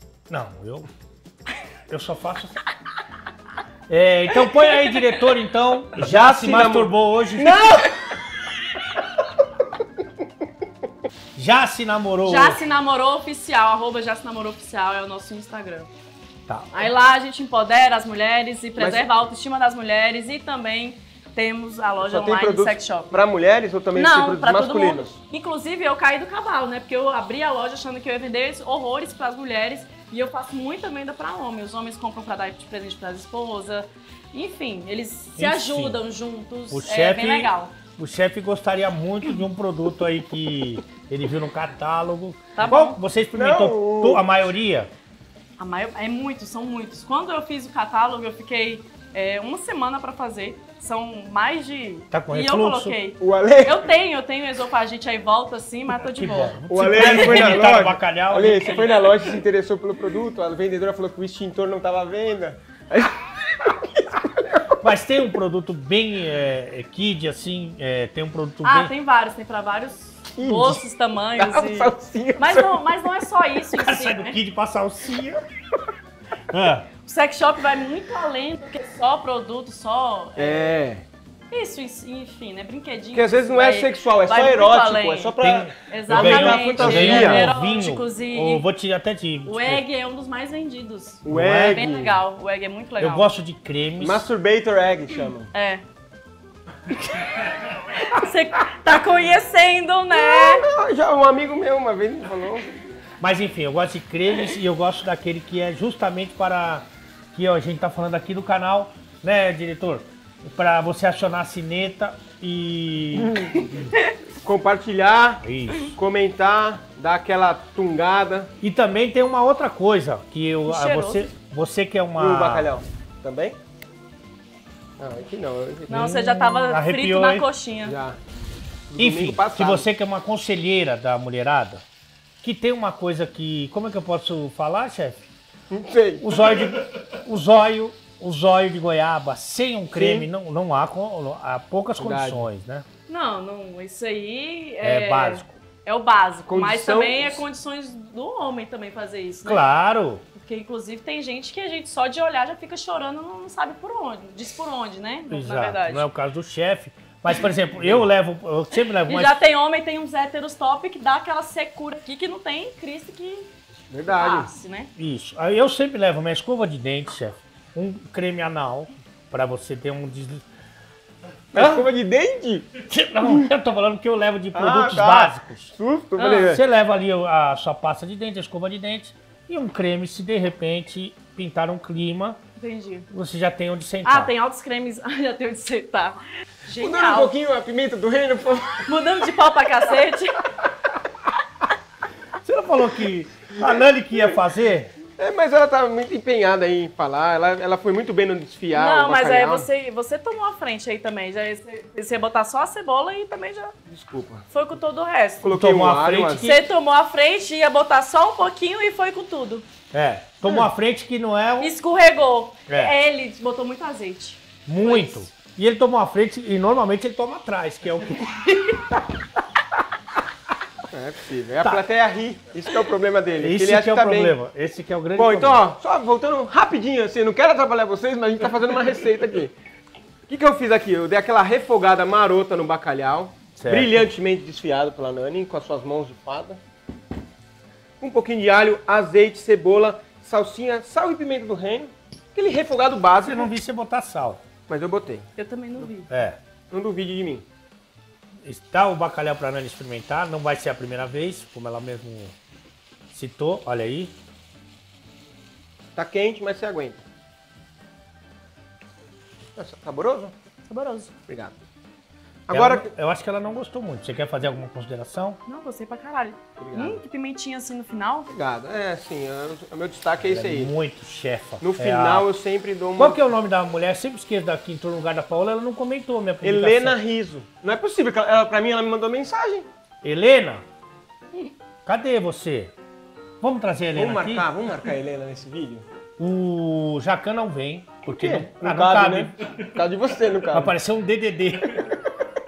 Não, eu. Eu só faço. assim. É, então põe aí, diretor, então. Já se masturbou hoje? Não! Já se namorou? Já se namorou oficial, arroba já se namorou oficial é o nosso Instagram. Tá. Aí lá a gente empodera as mulheres e preserva a autoestima das mulheres e também temos a loja Só tem online do Sex Shop. pra mulheres ou também tem Não, produtos pra todo masculinos? mundo. Inclusive, eu caí do cavalo, né? Porque eu abri a loja achando que eu ia vender horrores pras mulheres e eu faço muita venda pra homens. Os homens compram pra dar de presente pras esposas. Enfim, eles se Enfim. ajudam juntos. O é chefe- bem legal. O chefe gostaria muito de um produto aí que ele viu no catálogo. Tá Qual bom. você experimentou Não, a maioria? A maior, é muitos, são muitos. Quando eu fiz o catálogo, eu fiquei é, uma semana pra fazer. São mais de. Tá com e eu coloquei. O Ale, Eu tenho, eu tenho esofagite aí volta assim, mas tô de boa. o Ale foi na no loja. bacalhau, Ale, ele- você foi na loja e se interessou pelo produto, a vendedora falou que o extintor não tava à venda. Aí- Mas tem um produto bem é, é, kid, assim, é, tem um produto Ah, bem... tem vários, tem pra vários gostos, tamanhos. Dá e- salsinha. Mas não, mas não é só isso. O em cara si, sai do né? kid pra salsinha. Ah, O sex shop vai muito além do que só produto, só. É. Isso, isso, enfim, né? Brinquedinhos. Porque às vezes não é vai- sexual, é só vai muito erótico, além. é só pra. Tem- Exatamente. Eu ganhei, eu ganhei eróticos e. Eu vou te até te... O egg é um dos mais vendidos. O É egg. bem legal. O egg é muito legal. Eu gosto de cremes. Masturbator egg chama. É. Você tá conhecendo, né? Ah, já um amigo meu uma vez me falou. Mas enfim, eu gosto de cremes e eu gosto daquele que é justamente para que ó, a gente tá falando aqui do canal, né, diretor? Para você acionar a sineta e Compartilhar, isso. comentar, dar aquela tungada. E também tem uma outra coisa que eu, ah, você você que é E uma o bacalhau? Também? Não, aqui não. aqui Não, você já tava frito arrepiou, na hein? coxinha. Já. Enfim, se você que é uma conselheira da mulherada, que tem uma coisa que, como é que eu posso falar, chefe? Não sei. O zóio de, o zóio, o zóio de goiaba sem um creme Sim. não, não há, há poucas Verdade. condições, né? Não, não, isso aí É, é, básico. É o básico, mas Condição- também é condições do homem também fazer isso, né? Claro. Porque inclusive tem gente que a gente só de olhar já fica chorando, não não sabe por onde, diz por onde, né? Na Exato. verdade. Não é o caso do chefe. Mas, por exemplo, eu levo, eu sempre levo E uma já tem homem, tem uns héteros top que dá aquela secura aqui que não tem Cristo que Verdade. passe, né? Isso. Aí Eu sempre levo minha escova de dente, chefe, um creme anal, pra você ter um deslize. Escova de dente? Não, eu tô falando que eu levo de produtos tá. básicos. Susto, Ah. Você leva ali a sua pasta de dente, a escova de dente e um creme, se de repente pintar um clima, Entendi. você já tem onde sentar. Ah, tem altos cremes. Ah, já tem onde sentar. Mudando um Genial. pouquinho a pimenta do reino, por favor. Mudando de pau pra cacete. Você não falou que a Nani que ia fazer? É, mas ela tá muito empenhada aí em falar. Ela, ela foi muito bem no desfiar. não, mas é bacalhau. você, você tomou a frente aí também. Já, você, você ia botar só a cebola e também já Desculpa. foi com todo o resto. Coloquei Tomou um a frente mas- que- Você tomou a frente, ia botar só um pouquinho e foi com tudo. É, tomou a frente que não é um- Escorregou. É. Ele botou muito azeite. muito. E ele tomou a frente e normalmente ele toma atrás, que é o que. É possível. É a plateia ri. Isso que é o problema dele. que Esse ele que acha é o que tá bem. problema. Esse que é o grande Bom, problema. então, ó, só voltando rapidinho, assim, não quero atrapalhar vocês, mas a gente tá fazendo uma receita aqui. O que, que eu fiz aqui? Eu dei aquela refogada marota no bacalhau, Certo. brilhantemente desfiado pela Nani, com as suas mãos de fada. Um pouquinho de alho, azeite, cebola, salsinha, sal e pimenta do reino. Aquele refogado Você básico, não vi você botar sal. mas eu botei. Eu também não vi. É. Não duvide de mim. Está o bacalhau para Nani experimentar. Não vai ser a primeira vez, como ela mesmo citou. Olha aí. Tá quente, mas você aguenta. Nossa, saboroso? Saboroso. Obrigado. Agora, Ela- eu acho que ela não gostou muito. Você quer fazer alguma consideração? Não, gostei pra caralho. Obrigado. Hum, que pimentinha assim no final. Obrigado. É, sim, é, o meu destaque é esse Ela aí. muito chefa. No É final a- eu sempre dou uma. Qual que é o nome da mulher? Sempre esqueço daqui, entrou no lugar da Paola, ela não comentou a minha publicação. Helena Riso. Não é possível, ela, pra mim ela me mandou mensagem. Helena? Cadê você? Vamos trazer a Helena Vamos aqui? marcar, vamos marcar a Helena nesse vídeo? O Jacan não vem, porque quê? não, ah, Não não cabe, cabe. né? Por causa de você, no Vai caso. parecer um DDD.